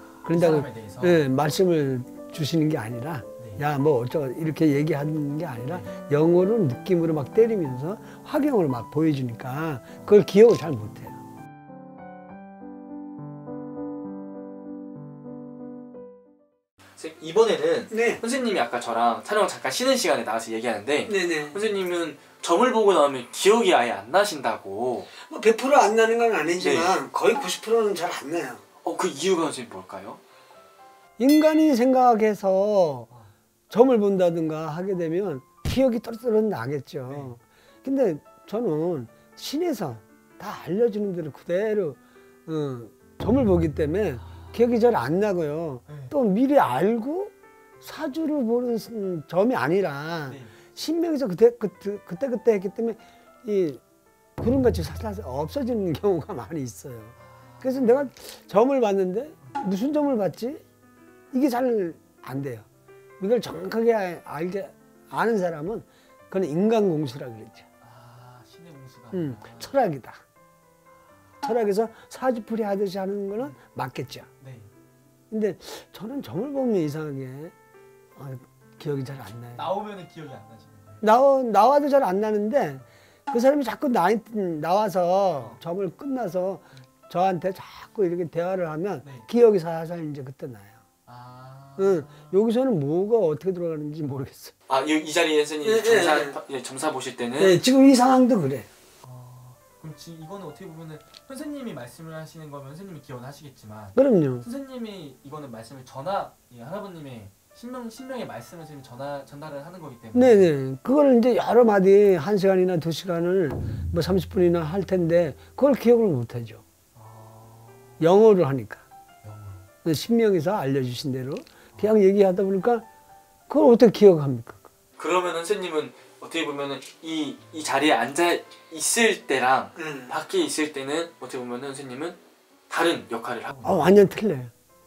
그런다고 대해서. 예, 말씀을 주시는 게 아니라 네. 야뭐 어쩌고 이렇게 얘기하는 게 아니라 영어로 느낌으로 막 때리면서 화경으로 막 보여주니까 그걸 기억을 잘 못해요. 이번에는 네. 선생님이 아까 저랑 촬영 잠깐 쉬는 시간에 나와서 얘기하는데. 선생님은 점을 보고 나오면 기억이 아예 안 나신다고. 뭐 100%안 나는 건 아니지만 거의 90%는 잘 안 나요. 어 그 이유가 선생님 뭘까요? 인간이 생각해서 점을 본다든가 하게 되면 기억이 또르르 나겠죠. 근데 저는 신에서 다 알려주는 대로 그대로 어, 점을 보기 때문에 기억이 잘 안 나고요. 네. 또 미리 알고 사주를 보는 음, 점이 아니라 네. 신명에서 그때 그때 그때, 그때 했기 때문에 이 구름 같이 살살 없어지는 경우가 많이 있어요. 그래서 내가 점을 봤는데 무슨 점을 봤지? 이게 잘 안 돼요. 이걸 정확하게 알- 알게 아는 사람은 그건 인간 공수라 그러죠. 아 신의 공수가. 음. 철학이다. 철학에서 사주풀이 하듯이 하는 거는 맞겠죠. 네. 근데 저는 점을 보면 이상하게 아, 기억이 잘 안 나요. 나오면은 기억이 안 거예요. 나와, 나와도 잘 안 나는데 그 사람이 자꾸 나, 나와서 점을 끝나서 저한테 자꾸 이렇게 대화를 하면 네. 기억이 살살 이제 그때 나요. 아. 응, 여기서는 뭐가 어떻게 돌아가는지 모르겠어요. 아, 이, 이 자리에 선생님 네, 점사 네, 예, 점사 보실 때는 네, 지금 이 상황도 그래. 어, 그럼 지금 이거는 어떻게 보면은 선생님이 말씀을 하시는 거면 선생님이 기억은 하시겠지만 그럼요. 선생님이 이거는 말씀을 전하 예, 할아버님의 신명 신명의 말씀을 선생님 전하 전달을 하는 거기 때문에 네네. 그걸 이제 여러 마디 한 시간이나 두 시간을 뭐 30분이나 할 텐데 그걸 기억을 못 하죠. 어, 영어로 하니까. 영어로. 신명에서 알려주신 대로 그냥 얘기하다 보니까 그걸 어떻게 기억합니까? 그러면 선생님은 어떻게 보면은 이, 이 자리에 앉아 있을 때랑 밖에 있을 때는 어떻게 보면은 선생님은 다른 역할을 하고 아, 완전 틀려요.